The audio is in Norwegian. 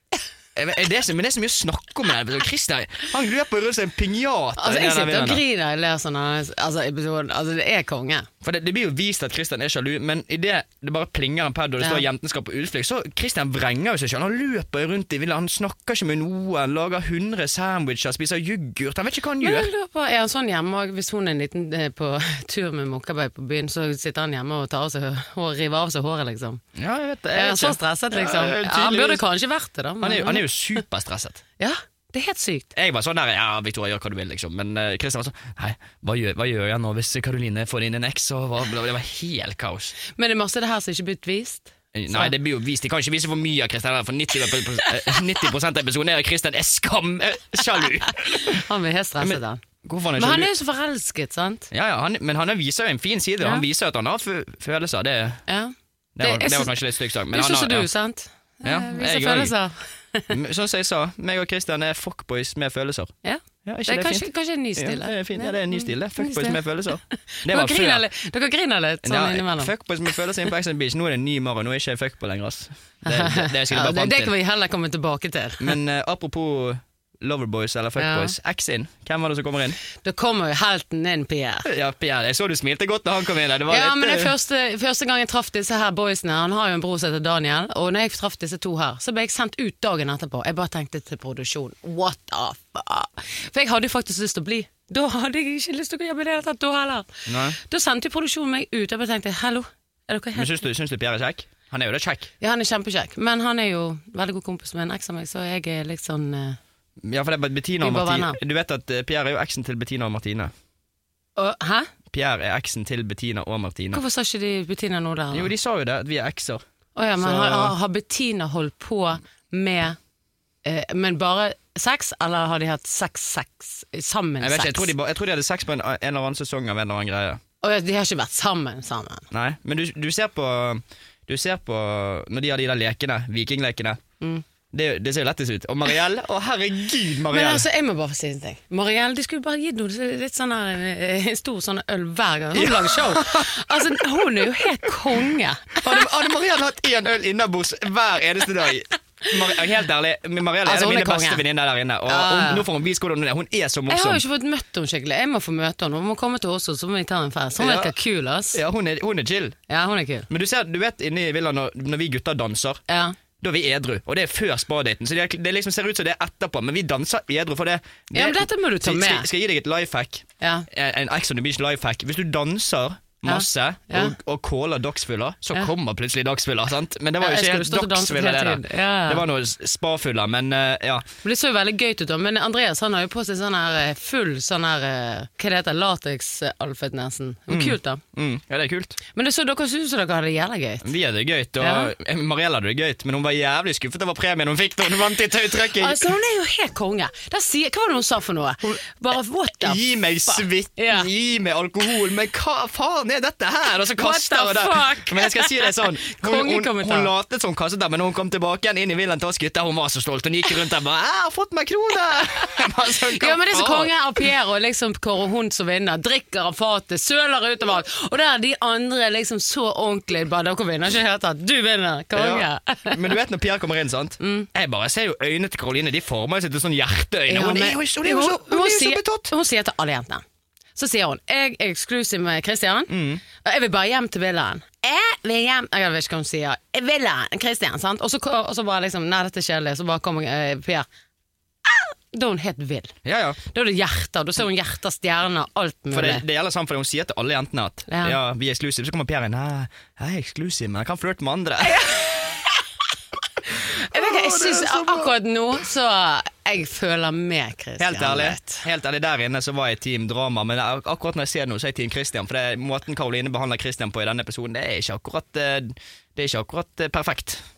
Jeg vet- det er så, men det er så mye å snakke om. her. Christer han løper rundt som en pinjata. Altså, i jeg den sitter og arenaen. griner jeg ler sånn. av- Altså, episoden, altså, det er konge. For det, det blir jo vist at Christian er sjalu, men idet det bare plinger en pad og det Ja. står 'jentene skal på utflukt', så Christian vrenger jo seg sjøl. Han løper jo rundt i villa, han snakker ikke med noen, lager 100 sandwicher, spiser yoghurt Han vet ikke hva han Men gjør. jeg lurer på, Er han sånn hjemme òg? Hvis hun er en liten eh, på tur med Mokkaberg på byen, så sitter han hjemme og tar av seg hår, river av seg håret, liksom? Ja, jeg vet, det, jeg Er vet han så ikke. stresset, liksom? Ja, Ja, han burde tydeligvis. kanskje vært det, da. men- Han er, jo- han er jo superstresset. Ja, det er helt sykt. Jeg var sånn der 'ja, Victoria, gjør hva du vil', liksom. Men eh, Christian var sånn 'nei, hva gjør, hva gjør jeg nå hvis Karoline får inn en eks?' Og hva, det var helt kaos. Eh, Men det er masse av det her som ikke er blitt vist. Nei, det blir jo vist. De kan ikke vise for mye av Christian, her, for 90, eh, 90 av episoden er Christian er skam eh, sjalu. Han blir helt stresset, Men- han. Hvorfor han er Men han sjalu? er jo så forelsket, sant? Ja, ja, han, men han viser jo en fin side. og Ja. Han viser jo at han har fø- følelser. Det, Ja. det, var, jeg det var synes- kanskje litt stygt sagt. Det er han sånn som har- du, sant? Ja, Eh, jeg Viser gjør det. følelser. ja. Sånn som jeg sa, meg og Christian er fuckboys med følelser. Ja. Ja, Det ikke er det, kanskje, fint? kanskje en ny stil. Ja, det er fint. Ja, det er en ny stil. det. Ny Fuckboys stil. med følelser. Det Dere var griner før. litt, dere griner litt sånn Ja, innimellom. fuckboys med følelser inne på Ex on the Beach. Nå er det en ny Maro. Nå er ikke jeg fuckboy lenger. ass. Det, det, det, er jeg sikkert Ja, bare det, det vant kan til. vi heller komme tilbake til. Men eh, apropos Loverboys eller fuckboys. X-in. Hvem var det som kommer inn? Da kommer jo helten inn, Pierre. Ja, Pierre. Jeg så du smilte godt da han kom inn. der. Det var Ja, litt, men det eh, første, første gang jeg traff disse her boysene Han har jo en bror som heter Daniel Og når jeg traff disse to her Så ble jeg sendt ut dagen etterpå Jeg bare tenkte til produksjon What the fuck For jeg hadde faktisk lyst til å bli Da hadde jeg ikke lyst til å jobbe i det hele tatt Da heller Nei. Da sendte jo produksjonen meg ut Jeg bare tenkte, hallo Er dere Men helt syns du, syns du Pierre er kjekk? Han er jo da kjekk. Ja, han er kjempekjekk Men han er jo veldig god kompis med en eks av meg Så jeg er litt sånn eh, Ja, for det er Bettina og Vi bare Martine. venner. Du vet at eh, Pierre er jo eksen til Bettina og Martine. «Å, Hæ? Pierre er eksen til Bettina og Martine. Hvorfor sa ikke de Bettina nå der? Jo, de sa jo det, at vi er ekser. Å ja, men Så- har, har- har Bettina holdt på med eh, Men bare sex, eller har de hatt sex-sex? Sammen Jeg vet ikke, jeg tror, de sex? ba, jeg tror de hadde sex på en, en eller annen sesong av en eller annen greie. Å ja, de har ikke vært sammen sammen. Nei, men du, du ser på Du ser på når de har de der lekene, vikinglekene. Det, det ser jo lettest ut. Og Marielle Å, herregud, Mm. Men Marielle! altså, jeg må bare si en ting. Marielle, de skulle bare gitt henne litt sånn her, eh, en stor sånn øl hver gang hun lager show. Altså, hun er jo helt konge. hadde, hadde Marielle hatt én øl innabords hver eneste dag Mar Helt ærlig, Marielle Altså, hun er er en av mine beste konge. venninner der inne. Og, Ja, ja. og nå får hun vist hvordan hun er. Hun er så Jeg har jo morsom. ikke fått møtt henne skikkelig. Jeg må få møte henne. Hun må komme til oss, og så må vi ta en fest. Hun Ja. virker kul, ass. Ja, hun er, hun er chill. Ja, hun er kul. Men du, ser, du vet inne i villaen når, når vi gutter danser, Ja. da er vi edru. Og det er før spadaten. Så det, er- det liksom ser ut som det er etterpå, men vi danser edru. For det, det Ja, men dette må du ta Skal- med. Skal, skal jeg gi deg et life hack? Ja. En Ex on the Beach life hack. Hvis du danser masse Ja. og, og caller dagsfyller, så Ja. kommer plutselig dagsfyller. sant? Men det var Ja, jo jeg ikke skulle stått og helt danset dagsfyller, hele det tiden. der. Ja, ja. Det var noe spafyller, men eh, ja. Men Det så jo veldig gøy ut, da. Men Andreas han har jo på seg sånn her eh, full sånn her eh, Hva det heter Lateks-Alfred Nesen. Det var Kult, da. Mm, ja, det er kult. Men det så dere syntes dere hadde det jævla gøy. Vi hadde det gøy. Og Ja. eh, Marielle hadde det gøy, men hun var jævlig skuffet over premien hun fikk da hun vant i tautrekking. Altså, hun er jo helt konge. Da sier, hva var det hun sa for noe? Bare what the Gi meg suite, Ja. gi meg alkohol, men hva faen er dette her? Og så What kaster hun the det. fuck? Men jeg skal si det sånn, hun, hun, Kongekommentar. hun latet som hun kastet det, men når hun kom tilbake igjen inn i villaen til oss gutter, hun var så stolt. Hun gikk rundt der bare 'Jeg har fått meg krone!' Jeg bare sånn, Ja, men det er så «Hva faen?» konge av Piero, liksom hvor hun som vinner, drikker av fatet, søler utover alt. Og der er de andre liksom så ordentlig bare Dere vinner ikke i det hele tatt. Du vinner, konge. Mm. Ja. Men du vet når Pierre kommer inn, sant? Jeg bare ser jo øynene til Karoline, de former seg til sånn hjerteøyne. Ja, hun, men- er jo, hun er jo så, hun er jo så sier- betatt. Hun sier til alle jentene. Så sier hun jeg er exclusive med Christian. Mm. og Jeg vil bare hjem til villaen. Jeg vil hjem Jeg vet ikke hva hun sier. «Jeg Villaen, Christian. Sant? Og, så, og så bare liksom Nei, dette er kjedelig. Så bare kommer eh, Pierre. Ah! Da er hun helt vill. Ja, ja. Da er det hjerter. Da ser hun hjerter, stjerner, alt mulig. For det, det gjelder sånn, for hun sier til alle jentene at ja. Ja. vi er exclusive. Så kommer Pierre inn. Nei, jeg er exclusive, men jeg kan flørte med andre. jeg vet ikke, jeg Åh, det er synes, så bra. akkurat nå så Jeg føler med Christian. Helt ærlig, litt. helt ærlig, der inne så var jeg team drama, men ak- akkurat når jeg ser det nå, så er jeg team Christian. For det er måten Karoline behandler Christian på i denne episoden, det er ikke akkurat, eh, det er ikke akkurat eh, perfekt.